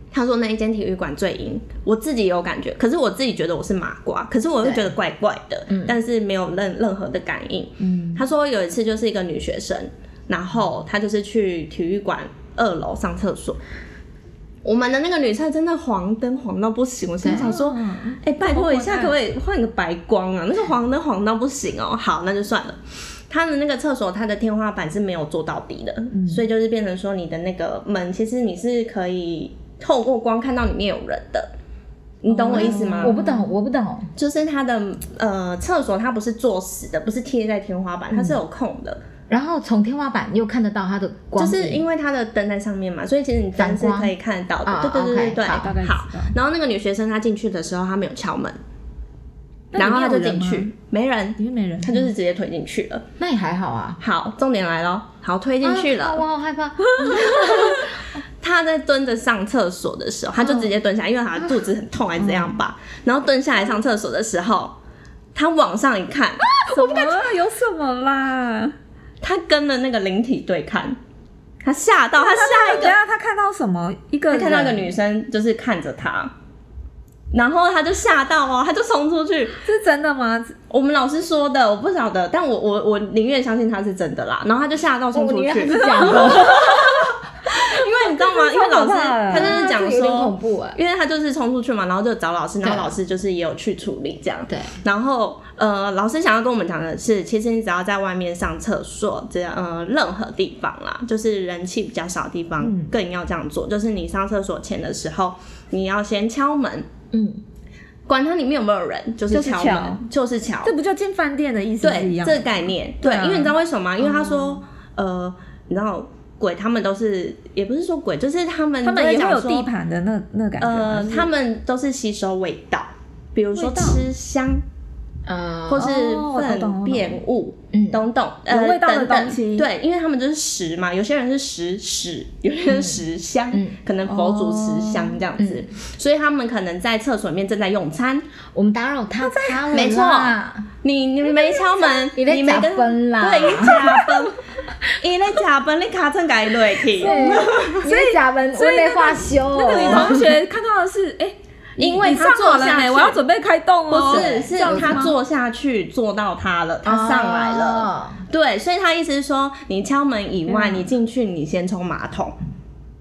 他说那一间体育馆最阴，我自己也有感觉，可是我自己觉得我是麻瓜，可是我又觉得怪怪的，但是没有任任何的感应。嗯，他说有一次就是一个女学生，然后她就是去体育馆二楼上厕所。我们的那个女厕真的黄灯黄到不行，我心里想说，嗯哎、拜托一好昏下，暗可不可以换个白光啊？那个黄灯黄到不行哦、好，那就算了。它的那个厕所，它的天花板是没有做到底的，嗯所以就是变成说你的那个门，其实你是可以透过光看到里面有人的，你懂我意思哦吗？我不懂，我不懂。就是它的呃厕所，它不是坐死的，不是贴在天花板，它嗯是有空的，然后从天花板又看得到它的光就影，是因为它的灯在上面嘛，所以其实你灯是反光可以看得到的。啊对对对对 OK，对，好哦大概知道。然后那个女学生她进去的时候，她没有敲门，那然后她里就面有进人吗，去，没人，里面没人，她就是直接推进去了。那也还好啊。好，重点来了，好推进去了。啊我好害怕。他在蹲着上厕所的时候，他就直接蹲下，因为他的肚子很痛还是怎样吧。然后蹲下来上厕所的时候，他往上一看，我不敢有什么啦？哦他跟了那个灵体对看，他吓到，他吓一等个，下他看到什么？一个他看到一个人女生就是看着他，然后他就吓到哦，他就冲出去。这是真的吗？我们老师说的，我不晓得，但我我我宁愿相信他是真的啦。然后他就吓到冲我出以去，为因还为是 假的，你知道吗？因为老师他就是讲这个有点恐说，怖哎。因为他就是冲出去嘛，然后就找老师，然后对啊老师就是也有去处理这样。对，然后，呃，老师想要跟我们讲的是，其实你只要在外面上厕所，这样，呃，任何地方啦，就是人气比较少的地方，嗯更要这样做。就是你上厕所前的时候，你要先敲门，嗯，管它里面有没有人，就是就是敲敲门，就是敲。这不就进饭店的意思是一对，样这的？个概念，对，对啊因为你知道为什么吗？因为他说，呃，你知道鬼他们都是，也不是说鬼，就是他们他们都会也会讲有说地盘的那那感觉吗。呃，就是他们都是吸收味道，比如说味道吃香。呃，或是哦我懂我懂粪便物，嗯等等，有呃，味道的等等东西对，因为他们就是食嘛，有些人是食屎，有些人是食香，嗯可能佛祖哦食香这样子，嗯所以他们可能在厕所里面正在用餐，我们打扰他，他没错你你没敲门，你在没跟假分啦对，你假崩，你在假崩，你卡正改对去。 对，所以假文我没话修哦，那个女同学看到的是，哎，呃因为你她上坐好下去了没？我要准备开动哦。不是，是这样子他吗坐下去坐到他了，他上来了。哦，对，所以他意思是说，你敲门以嗯外，你进去，你先冲马桶，